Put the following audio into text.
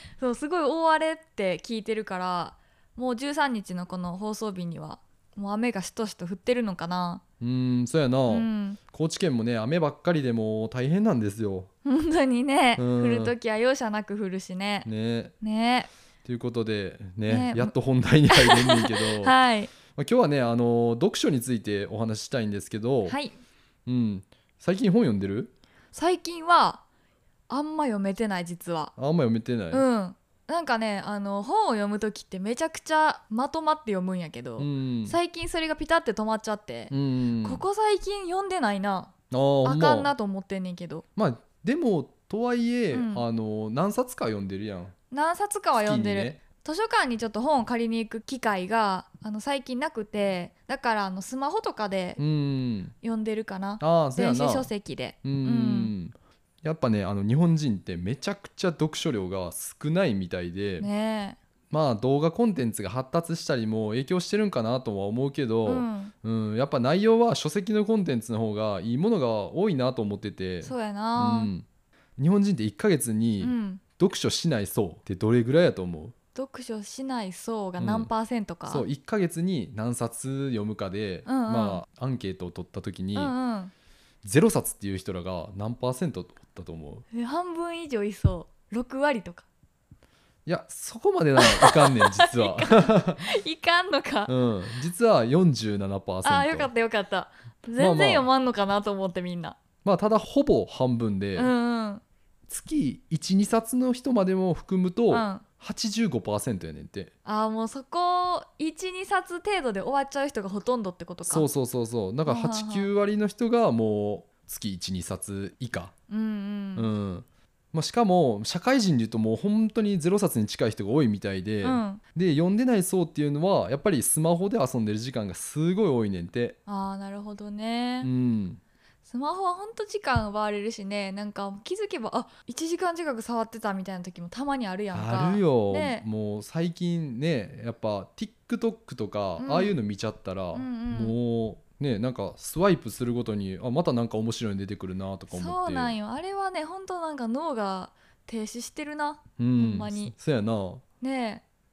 そうすごい大荒れって聞いてるからもう13日のこの放送日にはもう雨がしとしと降ってるのかなうーんそうやな、うん高知県もね雨ばっかりでもう大変なんですよ本当にねうん降る時は容赦なく降るしねねねということでねねやっと本題に入れんねんけど、まあ、 はい今日はねあの読書についてお話ししたいんですけど、はいうん、最近本読んでる最近はあんま読めてない実はああんま読めてない、うん、なんかねあの本を読む時ってめちゃくちゃまとまって読むんやけど、うん最近それがピタって止まっちゃってう、ん、ここ最近読んでないな、あーほあんまかんなと思ってんねんけどまあでもとはいえ、うんあの何冊か読んでるやん何冊かは読んでる、月にね図書館にちょっと本を借りに行く機会があの最近なくてだからあのスマホとかでうん読んでるかな、ああそうや電な子書籍でうんやっぱねあの日本人ってめちゃくちゃ読書量が少ないみたいで、ねまあ動画コンテンツが発達したりも影響してるんかなとは思うけえ、ど、ううんん、やっぱ内容は書籍のコンテンツの方がいいものが多いなと思っててそうやうな、ん日本人って1ヶ月うんに読書しない層ってどれぐらいやと思う、読書しない層が何パーセントか、そう1ヶ月に何冊読むかで、うんうんまあアンケートを取った時に、うんうんゼロ冊っていう人らが何パーセントだったと思うえ半分以上いそう6割とかいやそこまでならいかん ねん実は、いかんのか、うん、実は47%あーよかったよかった全然読まんのかなと思ってみんな、まあただほぼ半分で、うんうん月12冊の人までも含むと、うん85%やねんってああもうそこ12冊程度で終わっちゃう人がほとんどってことかそうそうそうそうだからはあはあ89割の人がもう月12冊以下、うんううんんまあ、しかも社会人でいうともう本当に0冊に近い人が多いみたいで、うんで読んでない層っていうのはやっぱりスマホで遊んでる時間がすごい多いねんて、ああなるほどね、うん、スマホはほんと時間奪われるしねなんか気づけばあ1時間近く触ってたみたいな時もたまにあるやんかあるよ、ねもう最近ねやっぱ TikTok とか、うんああいうの見ちゃったら、うんうんもうねなんかスワイプするごとにあまたなんか面白いの出てくるなとか思ってそうなんよあれはねほんとなんか脳が停止してるなうんほんまにそそうやなねえ